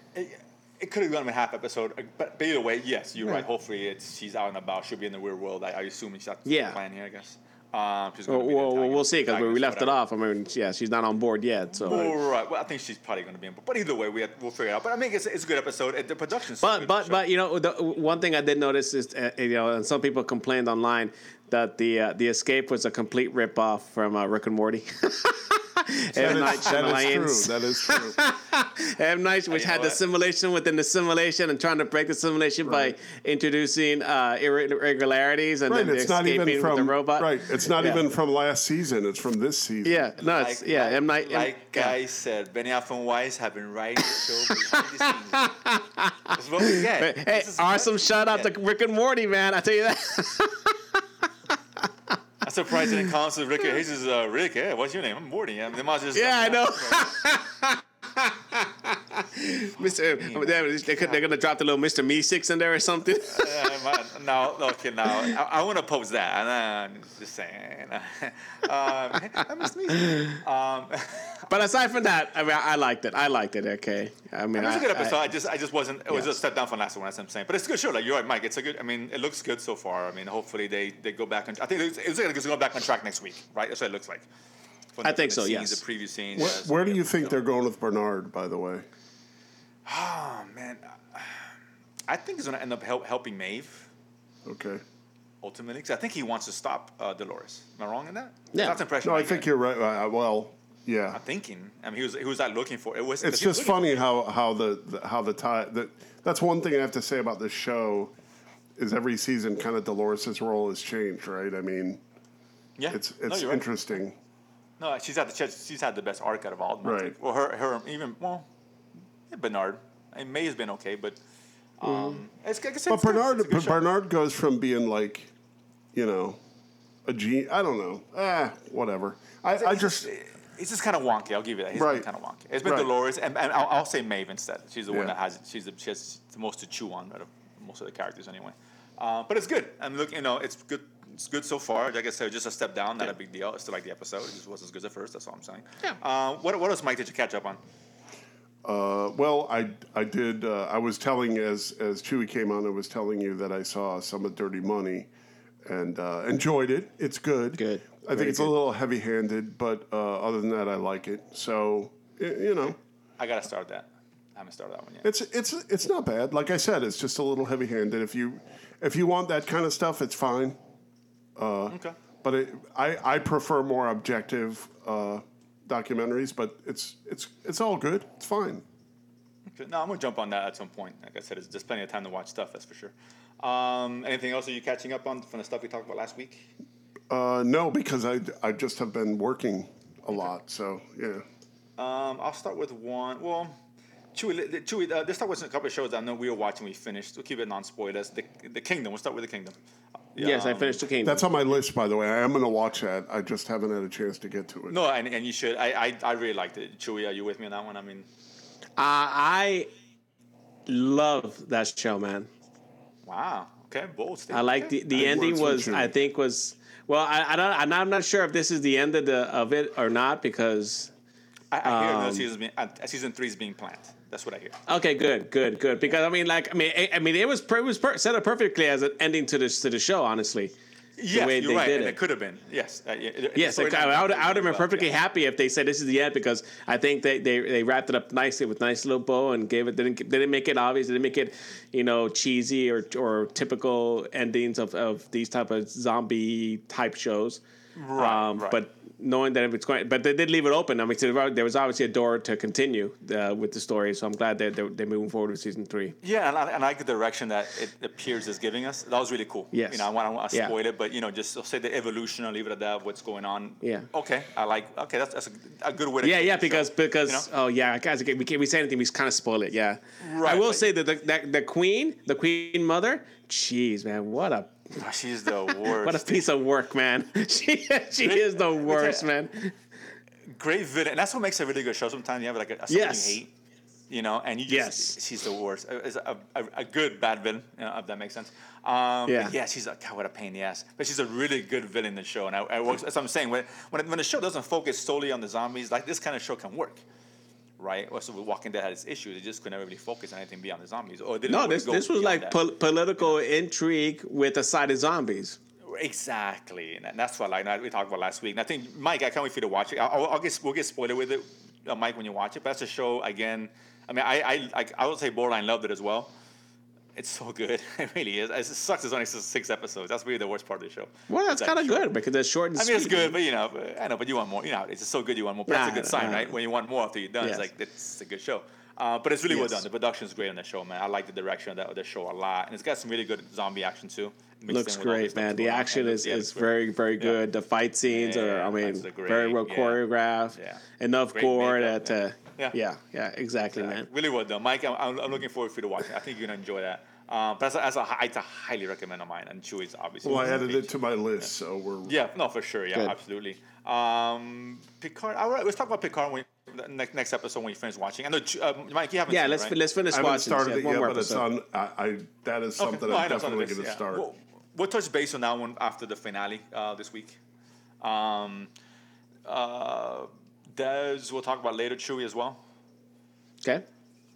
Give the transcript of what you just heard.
it, it could have gone a half episode, uh, but, but either way, yes, you're right. Hopefully, it's she's out and about. She'll be in the real world. I, I assume she's not Yeah. plan here. I guess. Um, she's Well, gonna be the we'll, we'll antagonist- see because we protagonist, left it whatever. off. I mean, yeah, she's not on board yet, so. All right. Well, I think she's probably going to be in. But either way, we we'll figure it out. But I mean, it's, it's a good episode. and The production's But good. but but you know the one thing I did notice is uh, you know and some people complained online that the uh, the escape was a complete rip off from uh, Rick and Morty. M Night that is Shyamalan's. true. That is true. M. Oh, Night, which you know had the what? simulation within the simulation and trying to break the simulation Right. by introducing uh, irre- irregularities and Right, then it's not escaping even with the from robot. right. It's not Yeah. even from last season. It's from this season. Yeah, no, it's, yeah, M. Night. M- Like yeah. uh, I said, Benioff and Weiss have been writing the show behind the scenes. That's what we get. But, hey, This is awesome good. shout out to Rick and Morty, man. I tell you that. I'm surprised they didn't call him Rick. He says, uh, Rick, hey, what's your name? I'm Morty. I mean, they might just Yeah, I know. Mr. They, they could, they're gonna drop the little Mr. Me Six in there or something. Yeah, I might- uh, no, okay, no. I, I want to post that. I'm just saying. um, I miss me. Um, but aside from that, I mean, I, I liked it. I liked it. Okay, I mean, it was I, a good I- episode. I, just, I just wasn't. It was Yeah. a step down from last one. That's what I'm saying. But it's a good show. Like you're right, Mike. It's a good. I mean, it looks good so far. I mean, hopefully they, they go back on. I think it's, it's going to go back on track next week, right? That's what it looks like. From I the- think from the so, Scenes, yes. The preview scenes. Where, yeah, so- where do you think they're going with Bernard? By the way, Oh man, I think he's going to end up help, helping Maeve okay. ultimately because I think he wants to stop uh, Dolores. Am I wrong in that? Yeah. That's the impression. No, I get. think you're right. Uh, well, yeah. I'm thinking. I mean, he was he was out looking for it. Was it's just funny how how the, the how the tie that that's one thing I have to say about this show is every season kind of Dolores' role has changed, right? I mean, Yeah, it's no, it's you're right. interesting. No, she's had the she's, she's had the best arc out of all. of them, I Right. think. Well, her her even well, yeah, Bernard. And May has been okay, but um, it's, like I said, Mm-hmm. But it's good. Bernard It's a good show. Bernard goes from being like, you know, a gene. Eh, I don't know. Ah, whatever. I, I just It's just kind of wonky. I'll give you that. He's Right. kind of wonky. It's been Right. Dolores, and, and I'll, I'll say Maeve instead. She's the one Yeah. that has she's the, she has the most to chew on out of most of the characters anyway. Uh, but it's good. And look, you know, it's good. It's good so far. Like I said, just a step down, not a big deal. I still like the episode. It just wasn't as good as at first. That's all I'm saying. Yeah. Uh, what, what else, Mike? Did you catch up on? Uh, well, I I did. Uh, I was telling as as Chewy came on, I was telling you that I saw some of Dirty Money, and uh, enjoyed it. It's good. Good. I think Very it's a good. little heavy handed, but uh, other than that, I like it. So y- you know, I gotta start that. I haven't started that one yet. it's it's it's not bad. Like I said, it's just a little heavy handed. If you if you want that kind of stuff, it's fine. okay. But it, I I prefer more objective uh, documentaries. But it's it's it's all good. It's fine. Okay. No, I'm gonna jump on that at some point. Like I said, it's just plenty of time to watch stuff. That's for sure. Um, anything else? Are you catching up on from the stuff we talked about last week? Uh, no, because I, I just have been working a lot. So, yeah. Um, I'll start with one. Well, Chewy, let- let- Chewy. Uh, let's start with a couple of shows that I know we were watching. We finished. We'll keep it non-spoilers. The, the Kingdom. We'll start with the Kingdom. yes, I Um, finished the game. That's on my list, by the way. I am going to watch that. I just haven't had a chance to get to it. No, and, and you should. I, I I really liked it. Chewy, are you with me on that one? I mean, Uh, I love that show, man. wow. Okay, bold I statement. like Okay. the, the I ending worked was with you. I think was well I, I don't I'm not, I'm not sure if this is the end of the of it or not because I, I hear no um, season being uh, season three is being planned. That's what I hear. okay good good good because I mean like I mean I, I mean it was per, it was per, set up perfectly as an ending to this to the show honestly Yes, way you're they right. did and it. it. could have been. Yes. Uh, yeah, it- yes the like, I, I would I would have storyline- been perfectly happy if they said this is the end because I think they, they, they wrapped it up nicely with nice little bow and gave it didn't they didn't make it obvious they didn't make it you know cheesy or or typical endings of, of these type of zombie type shows Um, Right, right. but knowing that if it's going, but they did leave it open. I mean, so there there was obviously a door to continue uh, with the story, so I'm glad that they're, they're moving forward with season three. Yeah, and I, and I like the direction that it appears is giving us. That was really cool. Yes. You know, I want, I want to Yeah. spoil it, but you know, just say the evolution and leave it at that. What's going on? Yeah. Okay, I like. Okay, that's, that's a, a good way to. Yeah, keep yeah, the show, because because you know? oh yeah, guys, okay, we can't we say anything. We kind of spoil it. Yeah, Right, I will like- say that the, that the queen, the queen mother, jeez, man, what a she's the what a worst. piece of work, man. she she is the worst, man. Great villain. And that's what makes a really good show. Sometimes you have like a, a something Yes. you hate, you know, and you just Yes. she's the worst. Uh, It's a, a, a good bad villain, you know, if that makes sense. Um, Yeah. yeah. Yeah, she's a God, what a pain in the ass. But she's a really good villain in the show, and I, I works, that's what I'm saying. When when when the show doesn't focus solely on the zombies, like this kind of show can work. Right, so with Walking Dead had its issues. They just couldn't really focus on anything beyond the zombies. Or they didn't No, really this go this was beyond like that. pol- political intrigue with a side of zombies. Exactly, and that's what like we talked about last week. And I think Mike, I can't wait for you to watch it. I'll, I'll- I'll get we'll get spoiler with it, uh, Mike, when you watch it. But that's a show again. I mean, I I like I would say borderline loved it as well. It's so good, it really is. It sucks. It's only six episodes. That's really the worst part of the show. Well, Is that's that kind of short. good because it's short and I mean, it's sweet. good, but you know, but- I know, but you want more. You know, it's so good, you want more. But that's Nah, a good sign, nah. right? When you want more after you're done, Yes. it's like it's a good show. Uh, but it's really Yes. well done. The production's great on that show, man. I like the direction of that, of the show a lot, and it's got some really good zombie action too. mixed looks in with all great, stuff man. that's The going on. action And is, yeah, it is looks great. very, very good. The fight scenes are, I Yeah, mean, fights are great, very well yeah. choreographed. Yeah. Enough Great gore makeup, that, uh, yeah. yeah. yeah, exactly, man. Really well done, Mike. I'm, I'm, I'm looking forward for you to watch it. I think you're gonna enjoy that. Um, but that's a, that's a, hi- it's a highly recommend of mine, and Chewy's obviously. Well, I one of added the it to my list, so we're. Yeah, no, for sure. Yeah, Good. absolutely. Um, Picard. All right, let's talk about Picard when next next episode when you finish watching. I know, Ch- uh, Mike, you haven't. Yeah, seen it, let's right? let's finish I haven't watching. started this. it Yeah, yet, one more but it's episode. on. I, I that is Okay. something No, I I'm know it's on the definitely list, going to yeah. start. We'll, we'll touch base on that one after the finale uh, this week. Um, uh, Des, we'll talk about later. Chewy as well. Okay.